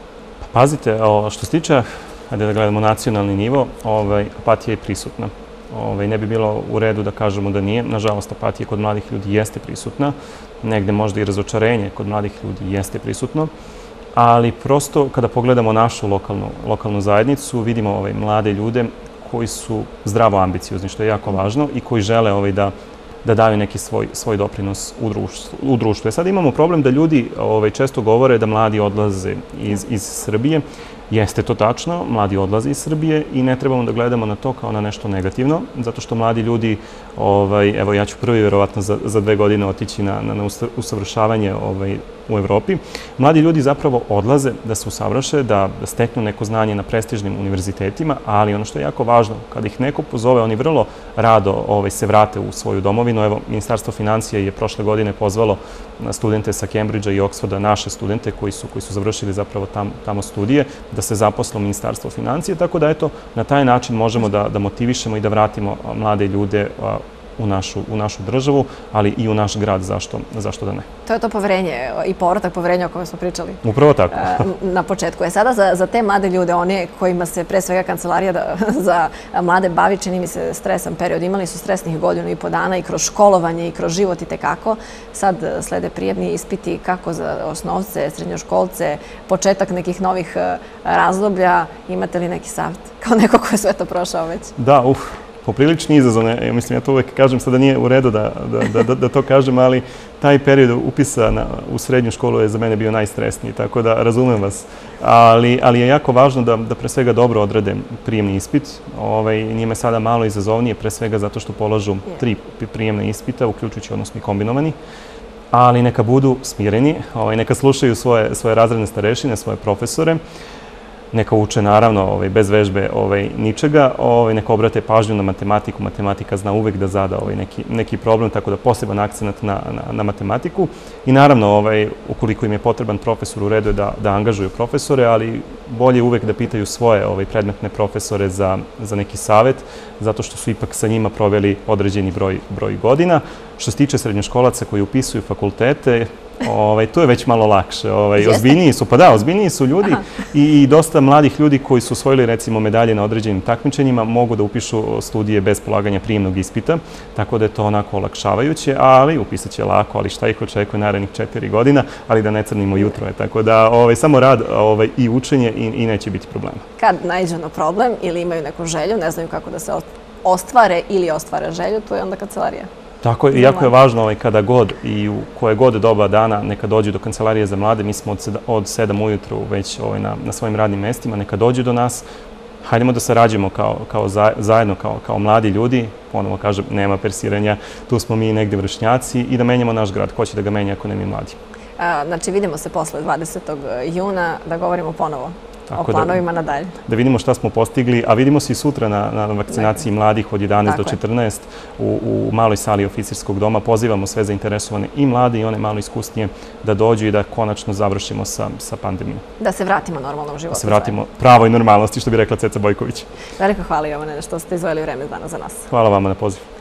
Pa pazite, što se tiče, da gledamo nacionalni nivo, ovaj, apatija je prisutna ovaj, ne bi bilo u redu da kažemo da nije. Nažalost, apatija kod mladih ljudi jeste prisutna, negde možda i razočarenje kod mladih ljudi jeste prisutno, ali prosto kada pogledamo našu lokalnu, lokalnu zajednicu, vidimo ovaj, mlade ljude koji su zdravo ambiciozni, što je jako važno, i koji žele ovaj, da da daju neki svoj, svoj doprinos u društvu. U društvu. E sad imamo problem da ljudi ovaj, često govore da mladi odlaze iz, iz Srbije, Jeste to tačno, mladi odlaze iz Srbije i ne trebamo da gledamo na to kao na nešto negativno, zato što mladi ljudi, ovaj, evo ja ću prvi verovatno za, za dve godine otići na, na, na usavršavanje ovaj, u Evropi, mladi ljudi zapravo odlaze da se usavrše, da, da steknu neko znanje na prestižnim univerzitetima, ali ono što je jako važno, kada ih neko pozove, oni vrlo rado ovaj, se vrate u svoju domovinu. Evo, Ministarstvo financija je prošle godine pozvalo studente sa Cambridgea i Oxforda, naše studente koji su, koji su završili zapravo tam, tamo studije, da se zaposle u Ministarstvo financije, tako da eto, na taj način možemo da, da motivišemo i da vratimo mlade ljude u našu, u našu državu, ali i u naš grad, zašto, zašto da ne. To je to poverenje i povratak poverenja o kojem smo pričali. Upravo tako. na početku. Je sada za, za te mlade ljude, one kojima se pre svega kancelarija da, za mlade bavi, čini mi se stresan period. Imali su stresnih godinu i po dana i kroz školovanje i kroz život i tekako. Sad slede prijemni ispiti kako za osnovce, srednjoškolce, početak nekih novih razdoblja. Imate li neki savjet kao neko ko je sve to prošao već? Da, uf, poprilični izazov. Ja mislim, ja to uvek kažem, sada nije u redu da, da, da, da to kažem, ali taj period upisa na, u srednju školu je za mene bio najstresniji, tako da razumem vas. Ali, ali je jako važno da, da pre svega dobro odrade prijemni ispit. Ovaj, njime sada malo izazovnije, pre svega zato što polažu tri prijemne ispita, uključujući odnosno i kombinovani ali neka budu smireni, ovaj, neka slušaju svoje, svoje razredne starešine, svoje profesore, neka uče naravno ovaj, bez vežbe ovaj, ničega, ovaj, neka obrate pažnju na matematiku, matematika zna uvek da zada ovaj, neki, neki problem, tako da poseban akcent na, na, na matematiku i naravno ovaj, ukoliko im je potreban profesor u redu je da, da angažuju profesore, ali bolje uvek da pitaju svoje ovaj, predmetne profesore za, za neki savet, zato što su ipak sa njima proveli određeni broj, broj godina. Što se tiče srednjoškolaca koji upisuju fakultete, ovaj, to je već malo lakše. Ovaj, ozbiljniji su, pa da, ozbiljniji su ljudi i, i dosta mladih ljudi koji su osvojili recimo medalje na određenim takmičenjima mogu da upišu studije bez polaganja prijemnog ispita, tako da je to onako olakšavajuće, ali upisat će lako, ali šta ih očekuje narednih četiri godina, ali da ne crnimo jutro je, tako da ovaj, samo rad ovaj, i učenje i, i neće biti problema. Kad najđu na problem ili imaju neku želju, ne znaju kako da se ostvare ili ostvare želju, to je onda kancelarija. Tako je, jako je važno ovaj, kada god i u koje god doba dana neka dođu do kancelarije za mlade, mi smo od, seda, od 7 ujutru već ovaj, na, na svojim radnim mestima, neka dođu do nas, hajdemo da sarađujemo kao, kao za, zajedno, kao, kao mladi ljudi, ponovo kažem, nema persiranja, tu smo mi negde vršnjaci i da menjamo naš grad, ko će da ga menja ako ne mi mladi. A, znači, vidimo se posle 20. juna da govorimo ponovo Tako o da- planovima da, nadalje. Da vidimo šta smo postigli, a vidimo se i sutra na, na vakcinaciji mladih od 11 Tako do 14 u, u maloj sali oficirskog doma. Pozivamo sve zainteresovane i mlade i one malo iskusnije da dođu i da konačno završimo sa, sa pandemijom. Da se vratimo normalnom životu. Da se vratimo pravoj normalnosti, što bi rekla Ceca Bojković. Veliko hvala Jovane što ste izvojili vreme danas za nas. Hvala vama na pozivu.